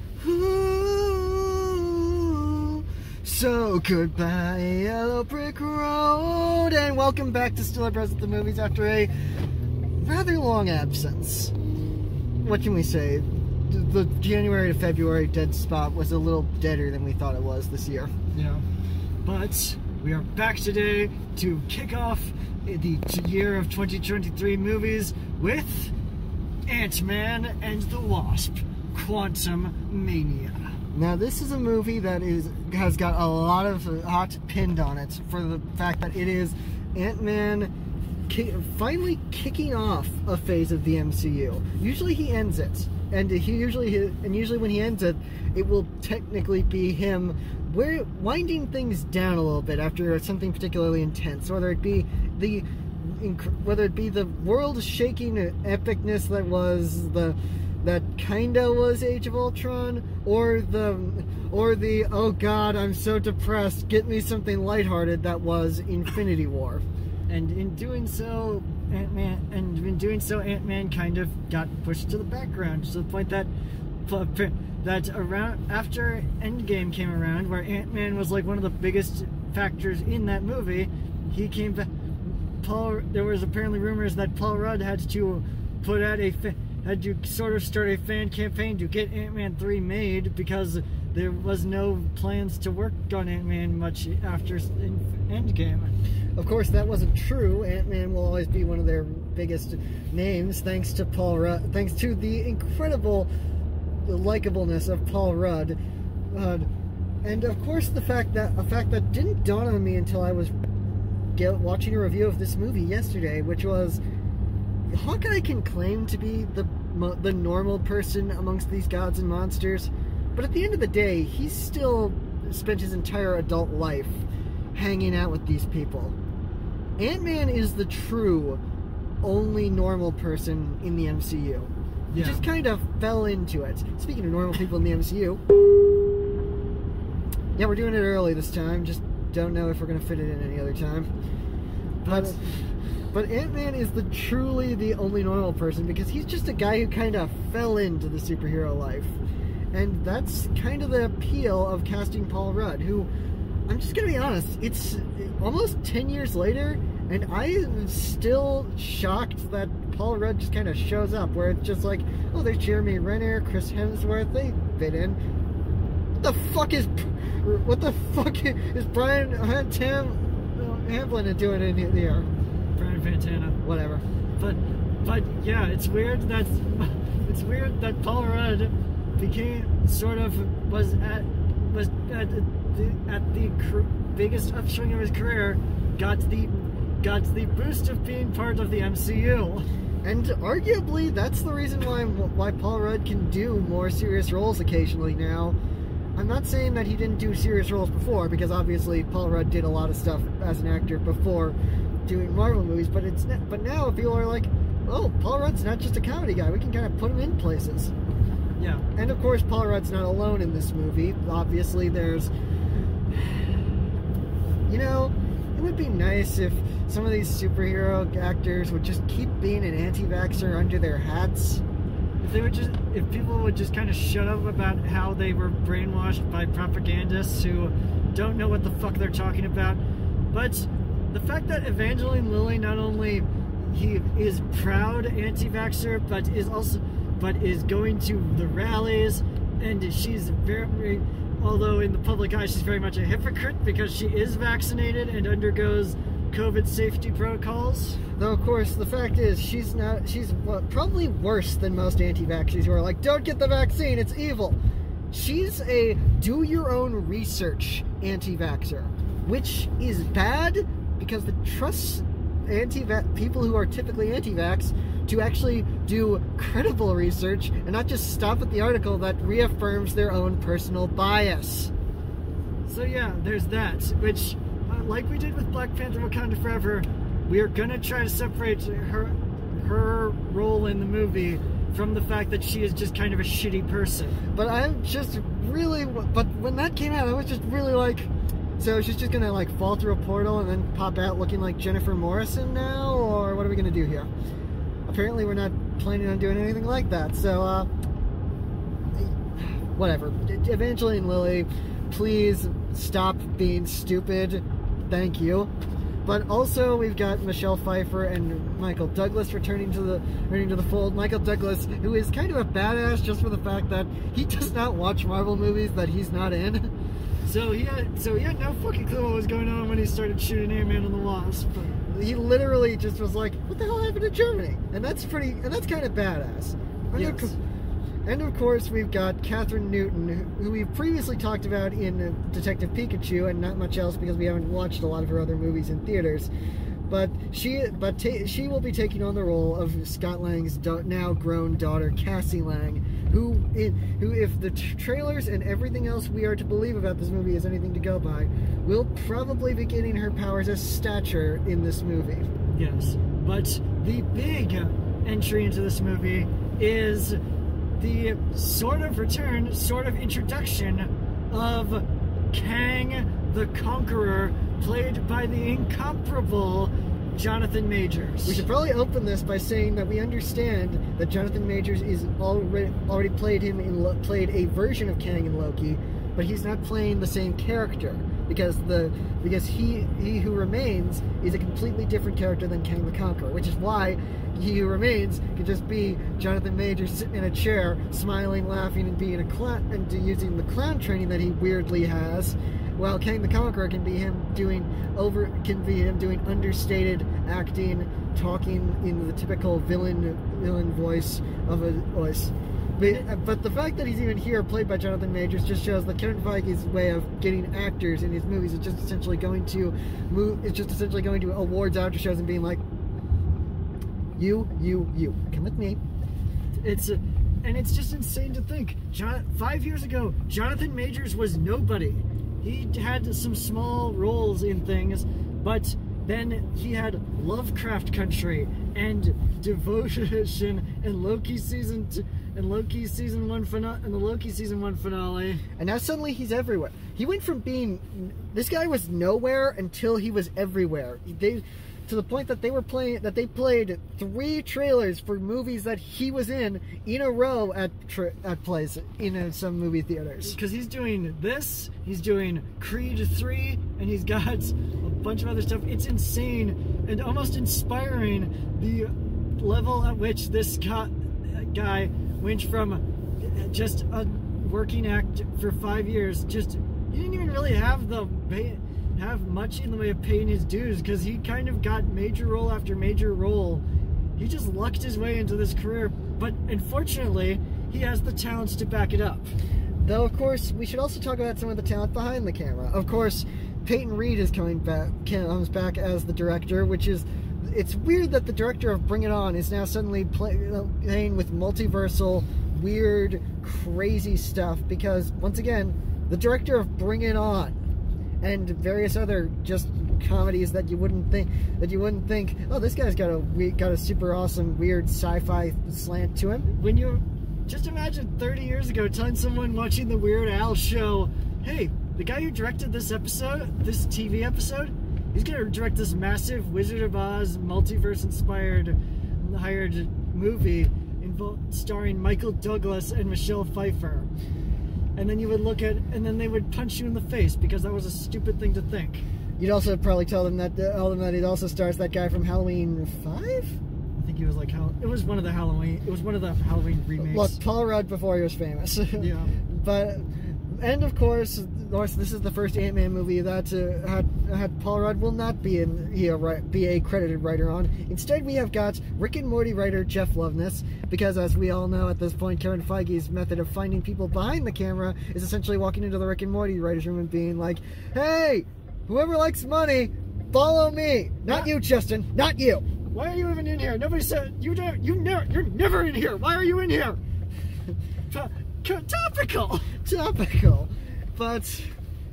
So goodbye, Yellow Brick Road, and welcome back to StillerBros. at the Movies after a rather long absence. What can we say? The January to February dead spot was a little deader than we thought it was this year. Yeah. But we are back today to kick off the year of 2023 movies with Ant-Man and the Wasp: Quantum Mania. Now, this is a movie that is has got a lot of hot pinned on it for the fact that it is Ant-Man ki finally kicking off a phase of the MCU. Usually he ends it, and he usually and usually when he ends it, it will technically be him where winding things down a little bit after something particularly intense, whether it be the whether it be the world-shaking epicness that was the that kinda was Age of Ultron, or the, or the, oh god, I'm so depressed, get me something lighthearted that was Infinity War. And in doing so, Ant-Man, and in doing so, Ant-Man kind of got pushed to the background to the point that, that around, after Endgame came around, where Ant-Man was like one of the biggest factors in that movie, he came back, Paul, there was apparently rumors that Paul Rudd had to put out a, had to sort of start a fan campaign to get Ant-Man 3 made because there was no plans to work on Ant-Man much after Endgame. Of course, that wasn't true. Ant-Man will always be one of their biggest names, thanks to Paul Rudd, thanks to the incredible likableness of Paul Rudd. Uh, and of course, the fact that a fact that didn't dawn on me until I was watching a review of this movie yesterday, which was Hawkeye can claim to be the the normal person amongst these gods and monsters, but at the end of the day, he's still spent his entire adult life hanging out with these people. Ant-Man is the true only normal person in the MCU. He just kind of fell into it. Speaking of normal people in the MCU, yeah, we're doing it early this time. Just don't know if we're gonna fit it in any other time. But but Ant-Man is the truly the only normal person because he's just a guy who kind of fell into the superhero life. And that's kind of the appeal of casting Paul Rudd, who, I'm just gonna be honest, it's almost 10 years later, and I am still shocked that Paul Rudd just kind of shows up, where it's just like, oh, there's Jeremy Renner, Chris Hemsworth, they fit in. What the fuck is, what the fuck is Brian Tam Hamlin doing in here? Fantana. Whatever. But but yeah, it's weird that it's weird that Paul Rudd became sort of was at was at the, at the biggest upswing of his career, got the got the boost of being part of the MCU. And arguably, that's the reason why why Paul Rudd can do more serious roles occasionally now. I'm not saying that he didn't do serious roles before, because obviously Paul Rudd did a lot of stuff as an actor before doing Marvel movies, but it's not, but now people are like, oh, Paul Rudd's not just a comedy guy. We can kind of put him in places. Yeah. And of course, Paul Rudd's not alone in this movie. Obviously, there's, you know, it would be nice if some of these superhero actors would just keep being an anti-vaxxer under their hats. If they would just, if people would just kind of shut up about how they were brainwashed by propagandists who don't know what the fuck they're talking about, but the fact that Evangeline Lilly not only he is proud anti-vaxxer, but is also but is going to the rallies, and she's very, although in the public eye she's very much a hypocrite because she is vaccinated and undergoes COVID safety protocols. Though of course the fact is she's not she's probably worse than most anti-vaxxers who are like, don't get the vaccine, it's evil. She's a do your own research anti-vaxxer, which is bad because the trust anti-vax people who are typically anti-vax to actually do credible research and not just stop at the article that reaffirms their own personal bias. So yeah, there's that, which, uh, like we did with Black Panther: Wakanda Forever, we are gonna try to separate her her role in the movie from the fact that she is just kind of a shitty person. But I'm just really, but when that came out, I was just really like so she's just gonna like fall through a portal and then pop out looking like Jennifer Morrison now, or what are we gonna do here? Apparently we're not planning on doing anything like that, so uh, whatever. Evangeline Lilly, please stop being stupid. Thank you. But also we've got Michelle Pfeiffer and Michael Douglas returning to the returning to the fold. Michael Douglas, who is kind of a badass just for the fact that he does not watch Marvel movies that he's not in. So he had so he had no fucking clue what was going on when he started shooting Ant Man and the Wasp. But He literally just was like, "What the hell happened to Germany?" And that's pretty, and that's kind of badass. And of Yes. co- And of course, we've got Kathryn Newton, who we've previously talked about in uh, Detective Pikachu, and not much else because we haven't watched a lot of her other movies in theaters. But she, but ta- she will be taking on the role of Scott Lang's now grown daughter, Cassie Lang, who, who, if the trailers and everything else we are to believe about this movie is anything to go by, will probably be getting her powers as stature in this movie. yes, but the big entry into this movie is the sort of return, sort of introduction of Kang the Conqueror, played by the incomparable Jonathan Majors. We should probably open this by saying that we understand that Jonathan Majors is already already played him in played a version of Kang in Loki, but he's not playing the same character because the because he he who remains is a completely different character than Kang the Conqueror, which is why he who remains could just be Jonathan Majors sitting in a chair, smiling, laughing, and being a clown and using the clown training that he weirdly has. While Kang the Conqueror can be him doing over can be him doing understated acting, talking in the typical villain villain voice of a voice. But, but the fact that he's even here, played by Jonathan Majors, just shows that Kevin Feige's way of getting actors in his movies is just essentially going to move. It's just essentially going to awards after shows and being like, "You, you, you, come with me." It's uh, and it's just insane to think. John, five years ago, Jonathan Majors was nobody. He had some small roles in things, but then he had Lovecraft Country and Devotion and Loki season two, and Loki season one finale and the Loki season one finale. And now suddenly he's everywhere. He went from being this guy was nowhere until he was everywhere. They to the point that they were playing that they played three trailers for movies that he was in in a row at at plays in uh, some movie theaters. Because he's doing this, he's doing Creed 3, and he's got a bunch of other stuff. It's insane and almost inspiring the level at which this guy, guy went from just a working act for five years. Just he didn't even really have the have much in the way of paying his dues because he kind of got major role after major role. He just lucked his way into this career, but unfortunately, he has the talents to back it up. Though of course we should also talk about some of the talent behind the camera. Of course, Peyton Reed is coming back comes back as the director, which is it's weird that the director of Bring It On is now suddenly play, playing with multiversal, weird, crazy stuff. Because once again, the director of Bring It On and various other just comedies that you wouldn't think that you wouldn't think. Oh, this guy's got a we- got a super awesome, weird sci-fi slant to him. when you just imagine 30 years ago telling someone watching the Weird Al show, hey, the guy who directed this episode, this TV episode, he's gonna direct this massive Wizard of Oz multiverse inspired hired movie starring Michael Douglas and Michelle Pfeiffer. And then you would look at, and then they would punch you in the face because that was a stupid thing to think. You'd also probably tell them that uh, tell them that it also stars that guy from Halloween Five. I think he was like, it was one of the Halloween, it was one of the Halloween remakes. Look, Paul Rudd before he was famous. Yeah. but and of course, of course, this is the first Ant Man movie that uh, had had Paul Rudd will not be in a, be a credited writer on. Instead, we have got Rick and Morty writer Jeff Loveness, because as we all know at this point, Kevin Feige's method of finding people behind the camera is essentially walking into the Rick and Morty writers room and being like, "Hey, whoever likes money, follow me. Not you, Justin. Not you." Why are you even in here? Nobody said you don't. You never. You're never in here. Why are you in here? To- to- topical. topical. But